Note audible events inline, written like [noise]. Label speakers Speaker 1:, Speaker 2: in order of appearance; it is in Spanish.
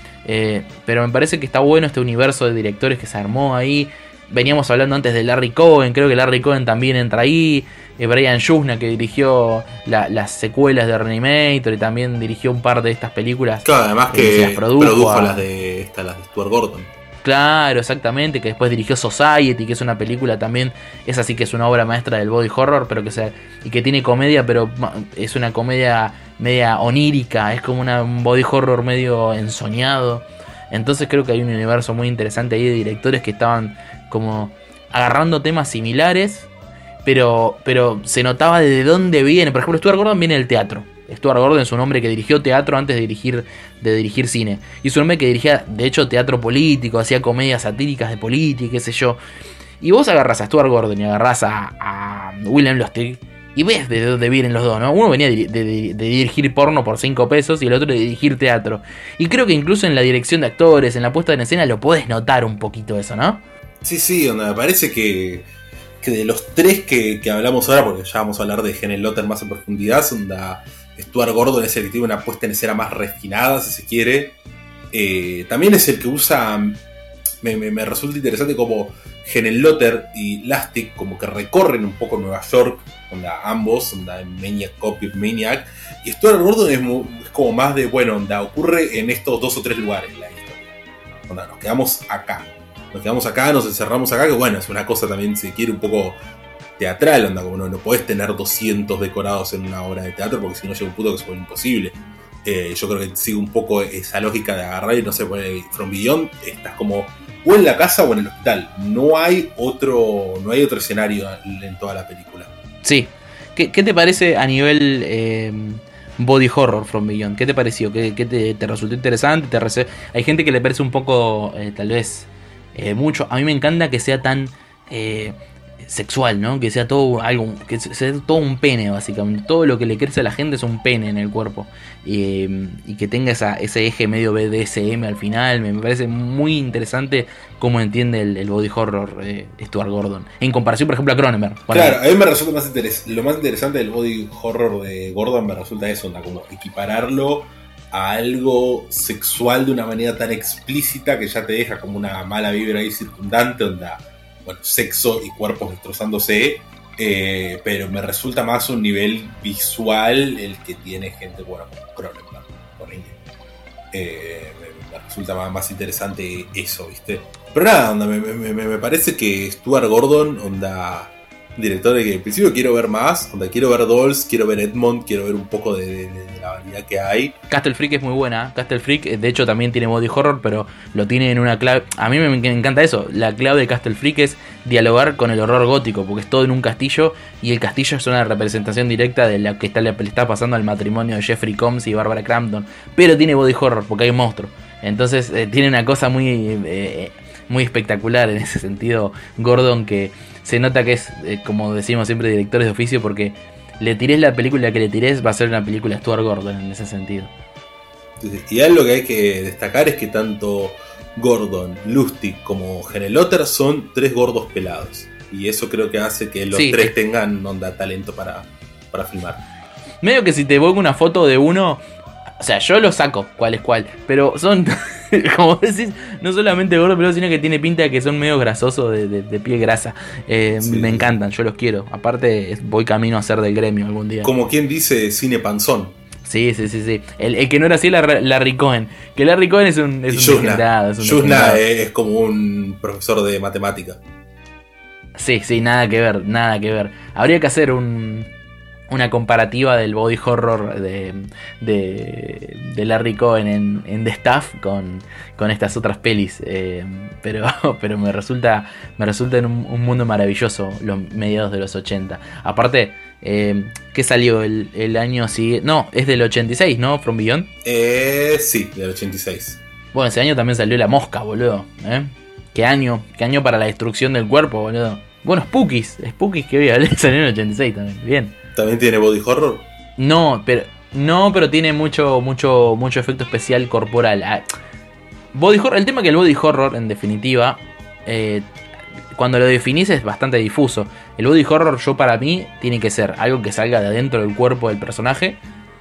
Speaker 1: Eh, pero me parece que está bueno este universo de directores que se armó ahí. Veníamos hablando antes de Larry Cohen, creo que Larry Cohen también entra ahí. Eh, Brian Yuzna que dirigió las secuelas de Reanimator y también dirigió un par de estas películas.
Speaker 2: Claro, además que, produjo, las, de, esta, las de Stuart Gordon.
Speaker 1: Claro, exactamente, que después dirigió Society, que es una película también, esa sí que es una obra maestra del body horror, pero que se, y que tiene comedia, pero es una comedia media onírica, es como una, un body horror medio ensoñado. Entonces creo que hay un universo muy interesante ahí de directores que estaban como agarrando temas similares pero, pero se notaba de dónde viene. Por ejemplo, Stuart Gordon viene del teatro. Stuart Gordon es un hombre que dirigió teatro antes de dirigir, de dirigir cine. Y es un hombre que dirigía, de hecho, teatro político, hacía comedias satíricas de política, qué sé yo. Y vos agarras a Stuart Gordon y agarras a, William Lustig y ves de dónde vienen los dos, ¿no? Uno venía de, dirigir porno por 5 pesos y el otro de dirigir teatro. Y creo que incluso en la dirección de actores, en la puesta en escena, lo puedes notar un poquito eso, ¿no?
Speaker 2: Sí, sí, donde me parece que de los tres que, hablamos ahora, porque ya vamos a hablar de Helen Lotter más en profundidad, son Stuart Gordon es el que tiene una puesta en escena más refinada, si se quiere. Eh, también es el que usa me, me, resulta interesante como Lotter y Lastic como que recorren un poco Nueva York, onda, ambos, onda, Maniac Copy Maniac, y Stuart Gordon es, es, como más de, bueno, onda, ocurre en estos dos o tres lugares la historia. Onda, nos quedamos acá. Nos quedamos acá, nos encerramos acá, que bueno, es una cosa también, si quiere, un poco teatral, onda, como no, no podés tener 200 decorados en una obra de teatro porque si no llega un punto que se vuelve imposible. Eh, yo creo que sigue un poco esa lógica de agarrar y no sé, From Beyond estás como o en la casa o en el hospital. No hay otro, no hay otro escenario en toda la película.
Speaker 1: Sí. ¿Qué, te parece a nivel eh, body horror From Beyond? ¿Qué te pareció? ¿Qué, te, resultó interesante? ¿Te Hay gente que le parece un poco, eh, tal vez, mucho. A mí me encanta que sea tan sexual, ¿no? Que sea todo algo, que sea todo un pene, básicamente. Todo lo que le crece a la gente es un pene en el cuerpo. y que tenga esa, ese eje medio BDSM al final. Me, parece muy interesante cómo entiende el, body horror eh, Stuart Gordon. En comparación, por ejemplo, a Cronenberg.
Speaker 2: Claro, a mí me resulta más. Lo más interesante del body horror de Gordon me resulta eso, como equipararlo a algo sexual de una manera tan explícita que ya te deja como una mala vibra ahí circundante, onda bueno, sexo y cuerpos destrozándose, eh, pero me resulta más un nivel visual el que tiene gente, bueno, como Cronenberg, por eh, me, resulta más, interesante eso, ¿viste? Pero nada, onda, me, me, parece que Stuart Gordon, onda, director de que en principio quiero ver más, donde quiero ver Dolls, quiero ver Edmond, quiero ver un poco de, la variedad que hay.
Speaker 1: Castle Freak es muy buena, Castle Freak eh, de hecho también tiene body horror, pero lo tiene en una clave, a mí me, encanta eso, la clave de Castle Freak es dialogar con el horror gótico, porque es todo en un castillo y el castillo es una representación directa de lo que está, le está pasando al matrimonio de Jeffrey Combs y Barbara Crampton, pero tiene body horror porque hay un monstruo. Entonces eh, tiene una cosa muy, eh, muy espectacular en ese sentido, Gordon, que se nota que es, eh, como decimos siempre, directores de oficio, porque le tirés la película que le tirés, va a ser una película Stuart Gordon en ese sentido.
Speaker 2: Y algo que hay que destacar es que tanto Gordon, Lustig como Genelotter son tres gordos pelados. Y eso creo que hace que los tres tengan onda talento para, para filmar.
Speaker 1: Medio que si te pongo una foto de uno, o sea, yo lo saco, cuál es cuál. Pero son, [laughs] como decís, no solamente gordo, pero sino que tiene pinta de que son medio grasosos de, de, pie grasa. Eh, me encantan, yo los quiero. Aparte, voy camino a ser del gremio algún día.
Speaker 2: Como quien dice cine panzón.
Speaker 1: Sí, sí, sí, sí. El, que no era así Larry Cohen. Que Larry Cohen es un, es un
Speaker 2: es, como un profesor de matemática.
Speaker 1: Sí, sí, nada que ver, nada que ver. Habría que hacer un, una comparativa del body horror de, de, Larry Cohen en, en, The Staff con, con estas otras pelis. Eh, pero, [laughs] pero me resulta, me resulta en un, mundo maravilloso los mediados de los 80. Aparte, eh, ¿qué salió el, el año siguiente? No, es del 86, ¿no? From Beyond.
Speaker 2: Eh, sí, del 86.
Speaker 1: Bueno, ese año también salió La Mosca, boludo. ¿eh? ¿Qué año? ¿Qué año para la destrucción del cuerpo, boludo? Bueno, Spookies. Spookies que había [laughs] salió en el 86 también. Bien.
Speaker 2: ¿También tiene body horror?
Speaker 1: No, pero no, pero tiene mucho, mucho, mucho efecto especial corporal. Ah, body horror, el tema que el body horror, en definitiva, eh, cuando lo definís es bastante difuso. El body horror, yo para mí, tiene que ser algo que salga de adentro del cuerpo del personaje.